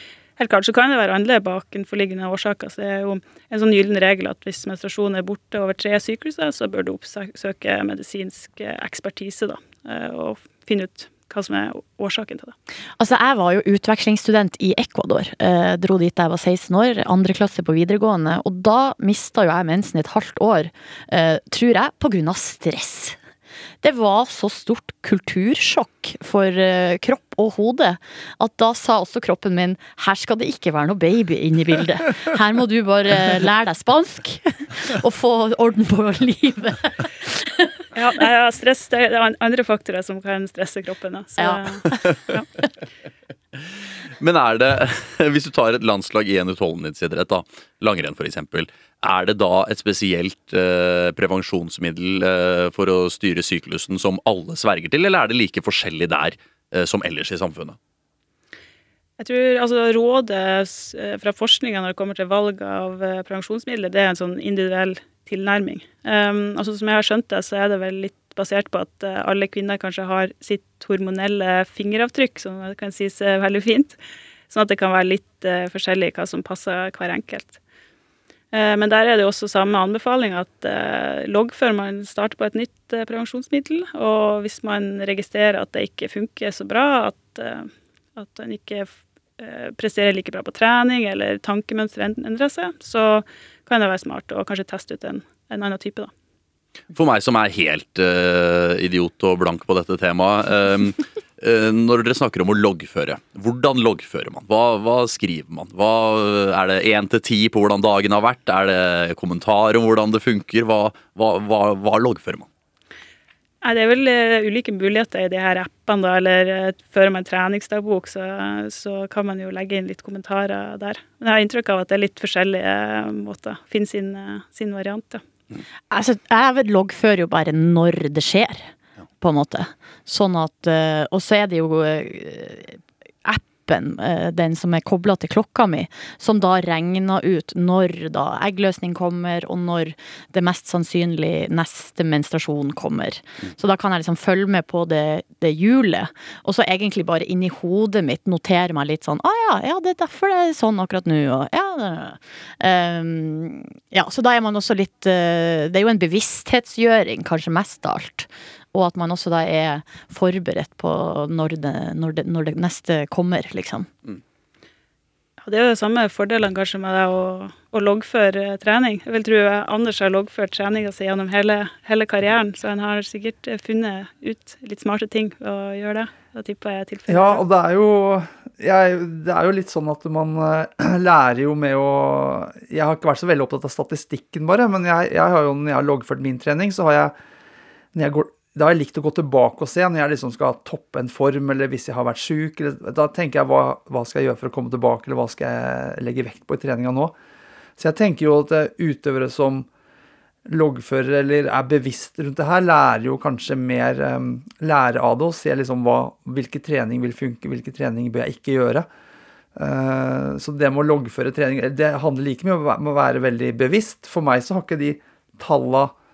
Helt klart så kan det være andre bakenforliggende årsaker. så det er jo en sånn gyllen regel at hvis menstruasjonen er borte over tre sykluser, så bør du oppsøke medisinsk eh, ekspertise da, eh, og finne ut hva som er årsaken til det. Altså, jeg var jo utvekslingsstudent i Ecuador. Eh, dro dit da jeg var 16 år, andre klasse på videregående. Og da mista jo jeg mensen i et halvt år, eh, tror jeg, av stress. Det var så stort kultursjokk for eh, kropp og hode at da sa også kroppen min her skal det ikke være noe baby inne i bildet. Her må du bare lære deg spansk og få orden på livet. Ja, ja, stress, det er andre faktorer som kan stresse kroppen. da. Så, Ja. ja. Men er det, hvis du tar et landslag i en utholdenhetsidrett, da, langrenn f.eks., er det da et spesielt eh, prevensjonsmiddel eh, for å styre syklusen som alle sverger til, eller er det like forskjellig der eh, som ellers i samfunnet? Jeg tror altså, Rådet eh, fra forskninga når det kommer til valg av eh, prevensjonsmidler, det er en sånn individuell tilnærming. Um, altså, som jeg har skjønt det, så er det vel litt basert på at uh, alle kvinner kanskje har sitt hormonelle fingeravtrykk, som kan sies er veldig fint. Sånn at det kan være litt uh, forskjellig hva som passer hver enkelt. Uh, men der er det også samme anbefaling at logg før man starter på et nytt prevensjonsmiddel. Og hvis man registrerer at det ikke funker så bra, at, at man ikke presterer like bra på trening, eller tankemønsteret endrer seg, så kan det være smart å kanskje teste ut en, en annen type, da. For meg som er helt uh, idiot og blank på dette temaet. Uh, uh, når dere snakker om å loggføre, hvordan loggfører man? Hva, hva skriver man? Hva, er det én til ti på hvordan dagen har vært? Er det kommentarer om hvordan det funker? Hva, hva loggfører man? Nei, Det er vel uh, ulike muligheter i de her appene. da, eller uh, Fører man treningsdagbok, så, så, kan man jo legge inn litt kommentarer der. Men jeg har inntrykk av at det er litt forskjellige uh, måter. Finne sin, sin variant. ja. Mm. Altså, jeg loggfører jo bare når det skjer, på en måte. Sånn at Og så er det jo appen, eh, den som er kobla til klokka mi, som da regner ut når da eggløsning kommer, og når det mest sannsynlig neste menstruasjon kommer. Så da kan jeg liksom følge med på det, det hjulet, og så egentlig bare inni hodet mitt notere meg litt sånn Å ah, ja, ja, det er derfor det er sånn akkurat nå, og ja, um, ja, så da er man også litt uh, Det er jo en bevissthetsgjøring, kanskje mest av alt og at man også da er forberedt på når det, når det, når det neste kommer, liksom. Mm. Det er jo de samme fordelene kanskje med det å, å loggføre trening. Jeg vil tro Anders har loggført treninga si gjennom hele, hele, karrieren, så han har sikkert funnet ut litt smarte ting å gjøre det. Da tipper jeg tilfellet. Ja, og det er jo jeg, det er jo litt sånn at man uh, lærer jo med å Jeg har ikke vært så veldig opptatt av statistikken, bare, men jeg, jeg har jo, når jeg har loggført min trening, så har jeg Når jeg går da har jeg likt å gå tilbake og se når jeg liksom skal toppe en form, eller hvis jeg har vært sjuk. Da tenker jeg hva, hva, skal jeg gjøre for å komme tilbake, eller hva skal jeg legge vekt på i treninga nå? Så jeg tenker jo at eh, utøvere som loggfører eller er bevisst rundt det her, lærer jo kanskje mer um, lære av det og ser liksom hva, hvilken trening vil funke, hvilken trening bør jeg ikke gjøre. Uh, så det med å loggføre trening, det handler like mye om å være veldig bevisst. For meg så har ikke de talla